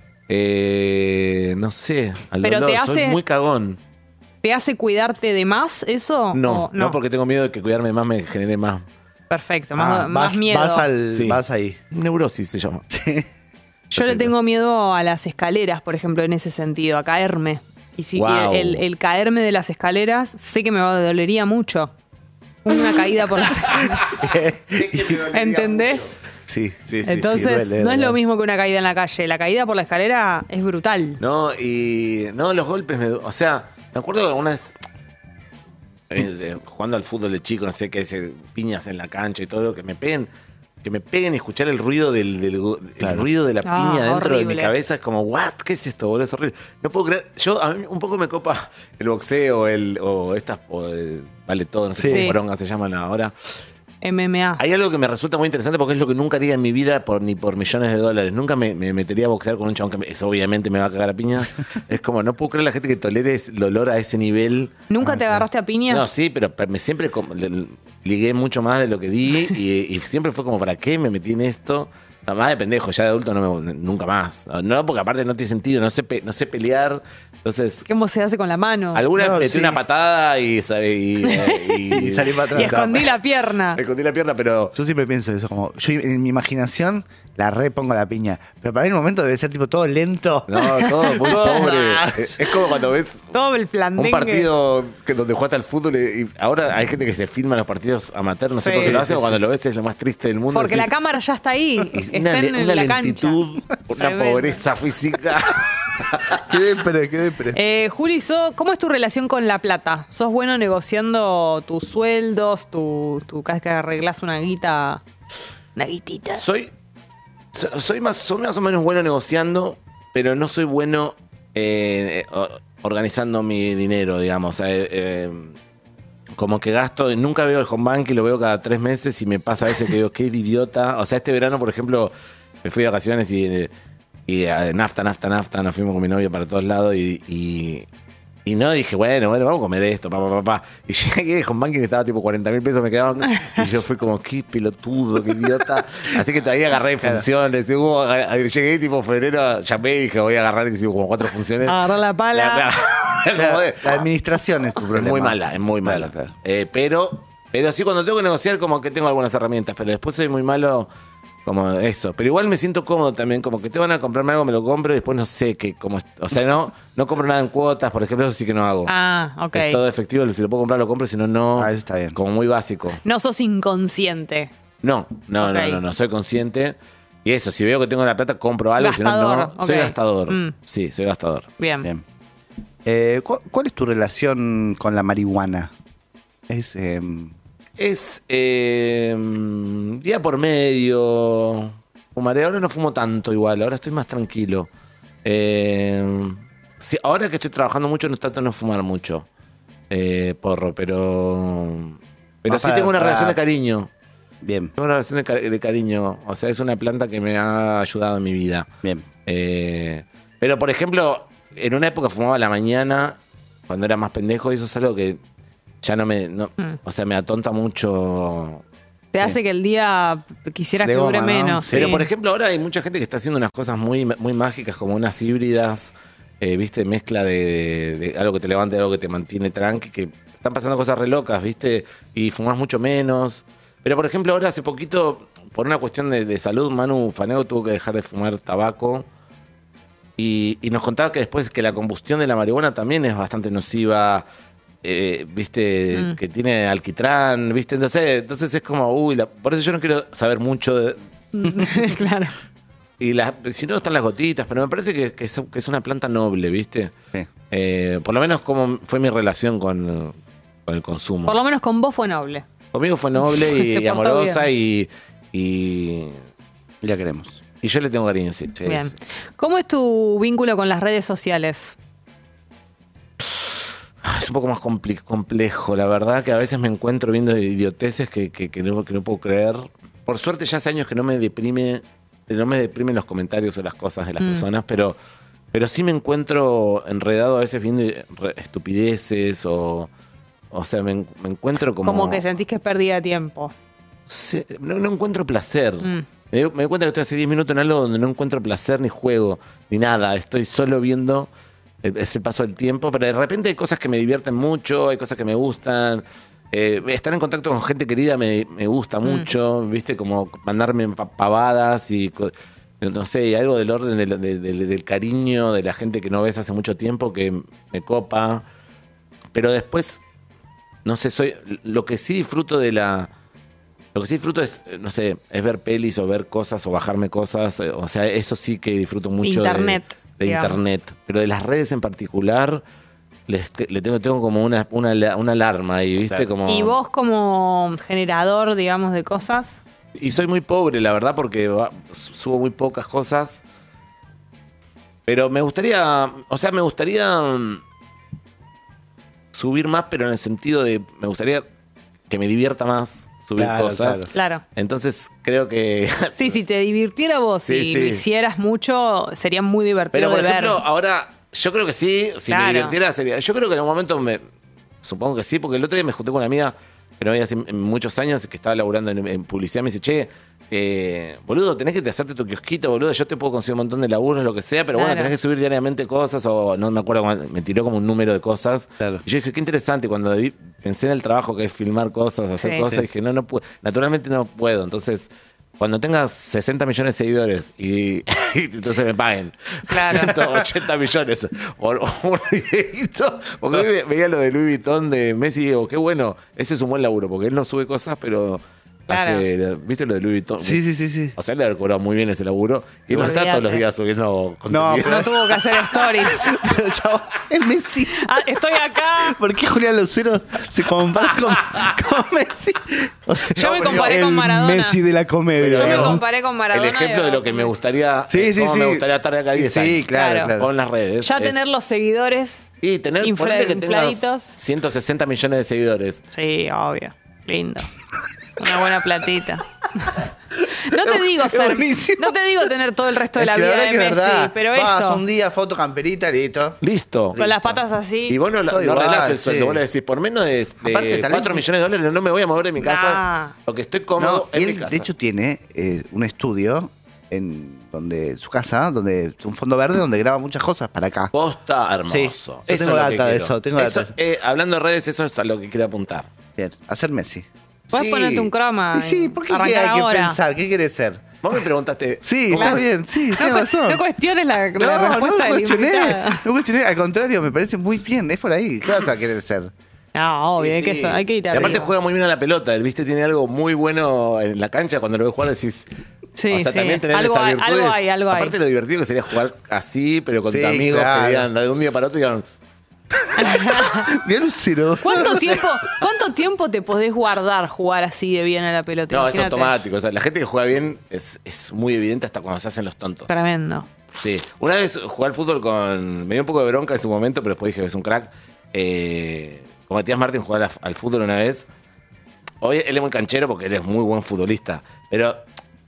eh, no sé. Al Pero dolor. te hace- Soy muy cagón. ¿Te hace cuidarte de más eso? No, ¿O no, porque tengo miedo de que cuidarme más me genere más. Perfecto, más, Ah, más vas, miedo. Vas, al, Sí. vas ahí. Neurosis se llama. Yo le Perfecto. tengo miedo a las escaleras, por ejemplo, en ese sentido, a caerme. Y si Guau. el, el caerme de las escaleras, sé que me va- dolería mucho. Una caída por las escaleras. ¿Entendés? Sí. Sí, sí, Entonces, duele, no es duele. lo mismo que una caída en la calle. La caída por la escalera es brutal. sí. No, y. No, los golpes me. du- O sea, me acuerdo que alguna vez. eh, de- jugando al fútbol de chico, no sé qué, se- piñas en la cancha y todo, lo que me peguen. Que me peguen y escuchar el ruido del, del go- el ruido de la Ah, piña dentro de mi horrible. cabeza es como, ¿what? ¿Qué es esto, boludo? Es horrible. No puedo creer. Yo, a mí un poco me copa el boxeo, el, o estas, o el- vale todo, no sé Sí. cómo poronga se llaman ahora. MMA. Hay algo que me resulta muy interesante porque es lo que nunca haría en mi vida por, ni por millones de dólares. Nunca me, me metería a boxear con un chabón que me- eso obviamente me va a cagar a piña. es como, no puedo creer la gente que tolere ese- el dolor a ese nivel. ¿Nunca te agarraste a piña? Ah, No, sí, pero pa- me siempre com- le- ligué mucho más de lo que vi y, y siempre fue como, ¿para qué me metí en esto? No, más de pendejo, ya de adulto no me, nunca más. No, porque aparte no tiene sentido, no sé, pe- no sé pelear. Entonces, ¿Cómo se hace con la mano? alguna No, metí sí. una patada y, sa- y, eh, Y salí para atrás. Y escondí la pierna. Escondí la pierna, pero Yo siempre pienso eso, como yo en mi imaginación la repongo a la piña, pero para mí el momento debe ser tipo todo lento. no, todo muy Todo mal. pobre. Eh, Es- Es como cuando ves Todo el plan un partido que donde jugaste al fútbol y y ahora hay gente que se filma los partidos amateur, no sé Sí, por qué lo hace, sí, o cuando sí. lo ves es lo más triste del mundo. Porque la decís, cámara ya está ahí. "Es Estén una, le- en una la cancha. lentitud, una Tremendo. pobreza física. Qué depre, qué depre. Eh, Juli, so- ¿cómo es tu relación con la plata? ¿Sos bueno negociando tus sueldos, tu, tu cada vez que arreglás una guita? Una guitita. soy, so- soy, más, soy más o menos bueno negociando, pero no soy bueno eh, eh, o- organizando mi dinero, digamos. Eh, eh, como que gasto, nunca veo el home bank y lo veo cada tres meses y me pasa a veces que digo, qué idiota. O sea, este verano, por ejemplo, me fui de vacaciones y, eh, y eh, nafta, nafta, nafta, nos fuimos con mi novia para todos lados y, y, y no dije, bueno, bueno, vamos a comer esto, papá, papá. Pa, pa. Y llegué con banking estaba tipo 40 mil pesos, me quedaban. Y yo fui como, qué pelotudo, qué idiota. Así que todavía agarré funciones. y hubo- eh, llegué tipo febrero, llamé y dije, voy a agarrar y hicimos como cuatro funciones. Agarrar la pala. Como La, de- la administración es tu problema. es muy mala, es muy mala. Claro, claro. Eh, pero, pero sí, cuando tengo que negociar, como que tengo algunas herramientas, pero después soy muy malo como eso. Pero igual me siento cómodo también, como que te van a comprarme algo, me lo compro y después no sé qué, como, o sea, no, no compro nada en cuotas, por ejemplo, eso sí que no hago. Ah, ok. Es todo efectivo, si lo puedo comprar, lo compro, si no, no. Ah, eso está bien. Como muy básico. No sos inconsciente. No, no, Ok. no, no, no, soy consciente. Y eso, si veo que tengo la plata, compro algo, y si no, no. Gastador, Soy ok. gastador. Mm. Sí, soy gastador. Bien. Bien. Eh, ¿cu- ¿Cuál es tu relación con la marihuana? Es, eh, Es eh, día por medio. Fumaré. Ahora no fumo tanto igual, ahora estoy más tranquilo. Eh, sí, ahora que estoy trabajando mucho, no trato de no fumar mucho. eh, porro, pero. Pero Más sí para- tengo una para- relación de cariño. bien, Tengo una relación de, ca- de cariño. O sea, es una planta que me ha ayudado en mi vida. bien. Eh, pero, por ejemplo, en una época fumaba a la mañana, cuando era más pendejo, y eso es algo que ya no me. no- Mm. O sea, me atonta mucho. Te hace que el día quisieras De que dure goma, ¿no? menos. Pero, sí. por ejemplo, ahora hay mucha gente que está haciendo unas cosas muy, muy mágicas, como unas híbridas, eh, ¿viste? Mezcla de, de algo que te levanta y algo que te mantiene tranqui, que están pasando cosas re locas, ¿viste? Y fumas mucho menos. Pero, por ejemplo, ahora hace poquito, por una cuestión de, de salud, Manu Fanego tuvo que dejar de fumar tabaco. Y, y nos contaba que después que la combustión de la marihuana también es bastante nociva, eh, viste, Mm. que tiene alquitrán, viste, entonces, entonces es como, uy, la- por eso yo no quiero saber mucho de, claro. y las, si no están las gotitas, pero me parece que, que es, que es una planta noble, ¿viste? Sí. Eh, por lo menos como fue mi relación con, con el consumo. Por lo menos con vos fue noble. Conmigo fue noble y, Se portó amorosa y, y, Y la queremos. y yo le tengo cariño, sí. Bien. ¿Cómo es tu vínculo con las redes sociales? Ah, Es un poco más compli- complejo, la verdad que a veces me encuentro viendo idioteces que, que- que no, que no puedo creer. Por suerte ya hace años que no me deprime, que no me deprimen los comentarios o las cosas de las Mm. personas, pero, pero sí me encuentro enredado a veces viendo re- estupideces o... O sea, me, en- me encuentro como... Como, que sentís que es pérdida de tiempo. se- no, no encuentro placer. Mm. Me, doy- me doy cuenta que estoy hace 10 minutos en algo donde no encuentro placer ni juego, ni nada. Estoy solo viendo eh, ese paso del tiempo, pero de repente hay cosas que me divierten mucho, hay cosas que me gustan. Eh, estar en contacto con gente querida me, me gusta mucho, ¿viste? Como mandarme pa- pavadas y. co- No sé, y algo del orden del, del- del- del cariño de la gente que no ves hace mucho tiempo que me copa. Pero después, no sé, soy. Lo que sí disfruto de la. Lo que sí disfruto es, eh, no sé, es ver pelis o ver cosas o bajarme cosas. eh, O sea, eso sí que disfruto mucho. de- Internet, De, digamos. internet. Pero de las redes en particular, les te- le tengo, tengo como una, una, ala- una alarma ahí, ¿viste? Claro. Como, ¿Y vos como generador, digamos, de cosas? Y soy muy pobre, la verdad, porque va- subo muy pocas cosas. Pero me gustaría, o sea, me gustaría mm, subir más, pero en el sentido de, me gustaría que me divierta más subir Claro, cosas. claro. Claro. Entonces creo que... Sí, si te divirtiera vos Sí, y sí. lo hicieras mucho, sería muy divertido Pero por de ver. ejemplo, ahora, yo creo que sí, si Claro. me divirtiera sería. Yo creo que en un momento me. Supongo que sí, porque el otro día me junté con una amiga que no veía hace m- muchos años que estaba laburando en, en publicidad. Me dice, che, eh, boludo, tenés que hacerte tu kiosquito, boludo. Yo te puedo conseguir un montón de laburos, lo que sea, pero bueno, Claro. tenés que subir diariamente cosas o no me acuerdo, cómo- me tiró como un número de cosas. Claro. Y yo dije, qué interesante. Cuando vi- pensé en el trabajo que es filmar cosas, hacer Sí. cosas, Sí. dije, no, no puedo. Naturalmente no puedo. Entonces, cuando tengas 60 millones de seguidores y, y entonces me paguen Claro. 180 millones por un videíto. Porque hoy ve- veía lo de Louis Vuitton de Messi y digo, qué bueno, ese es un buen laburo, porque él no sube cosas, pero. Claro. hace- ¿Viste lo de Louis Vuitton? Sí, sí, sí, sí. O sea, él le ha curado muy bien ese laburo. Y él no está Olvídate. todos los días subiendo contenido. No, pero- No tuvo que hacer stories. Pero chavo, es Messi. Ah, estoy acá. ¿Por qué Julián Lucero se compara con, con Messi? Yo me comparé con Maradona. El Messi de la comedia. Yo me Pero ¿no? comparé con Maradona. El ejemplo y- de lo que me gustaría. eh, Sí, sí, cómo sí. me gustaría estar de acá 10 Sí, años. claro, Claro. claro. Con las redes. Ya es- tener los seguidores. Y tener. infla- Ponele que tengas infladitos. 160 millones de seguidores. Sí, obvio. Lindo. Una buena platita. No te digo Es ser, buenísimo. no te digo tener todo el resto de la Es que vida verdad de que Messi, es verdad. pero Vas eso un día, foto, camperita, listo. Listo. con las patas así. Y vos no, no Todo igual, arreglás el sueldo. sí. Vos le decís, por menos de, de Aparte, tal vez- 4 millones de dólares no me voy a mover de mi casa. Nah. Lo que estoy No, cómodo y en mi él, casa. de hecho, tiene eh, un estudio en donde su casa, donde un fondo verde donde graba muchas cosas para acá. Posta hermoso. Sí, yo eso tengo es lo data que de quiero. eso, tengo data de eso. eh, hablando de redes, eso es a lo que quiero apuntar. Bien, hacer Messi. Puedes Sí. ponerte un croma. Y sí, y ¿por qué arrancar hay que ahora. pensar? ¿Qué quieres ser? Vos me preguntaste. Sí, ¿cómo- está bien, sí, No, tienes cu- razón. no cuestiones la, No, la respuesta no del cuestioné, invitado. no cuestioné, al contrario, me parece muy bien, es por ahí. ¿Qué vas a querer ser? No, obvio, Sí, hay, que, sí. so- hay que ir Y aparte arriba. juega muy bien a la pelota. El viste tiene algo muy bueno en la cancha. Cuando lo ves jugar decís. Sí, o sea, sí. también tener Algo esas hay- virtudes. algo hay, algo hay. Aparte lo divertido que sería jugar así, pero con Sí, tus amigos claro. que digan, de un día para otro digan, Bien Lucero. ¿Cuánto tiempo, ¿Cuánto tiempo te podés guardar jugar así de bien a la pelota? no, es Imagínate. automático. O sea, la gente que juega bien es, es muy evidente hasta cuando se hacen los tontos. Tremendo. Sí. Una vez jugué al fútbol con. Me dio un poco de bronca en su momento, pero después dije es un crack. Eh, con Matías Martín jugué al, al fútbol una vez. Hoy él es muy canchero porque él es muy buen futbolista. Pero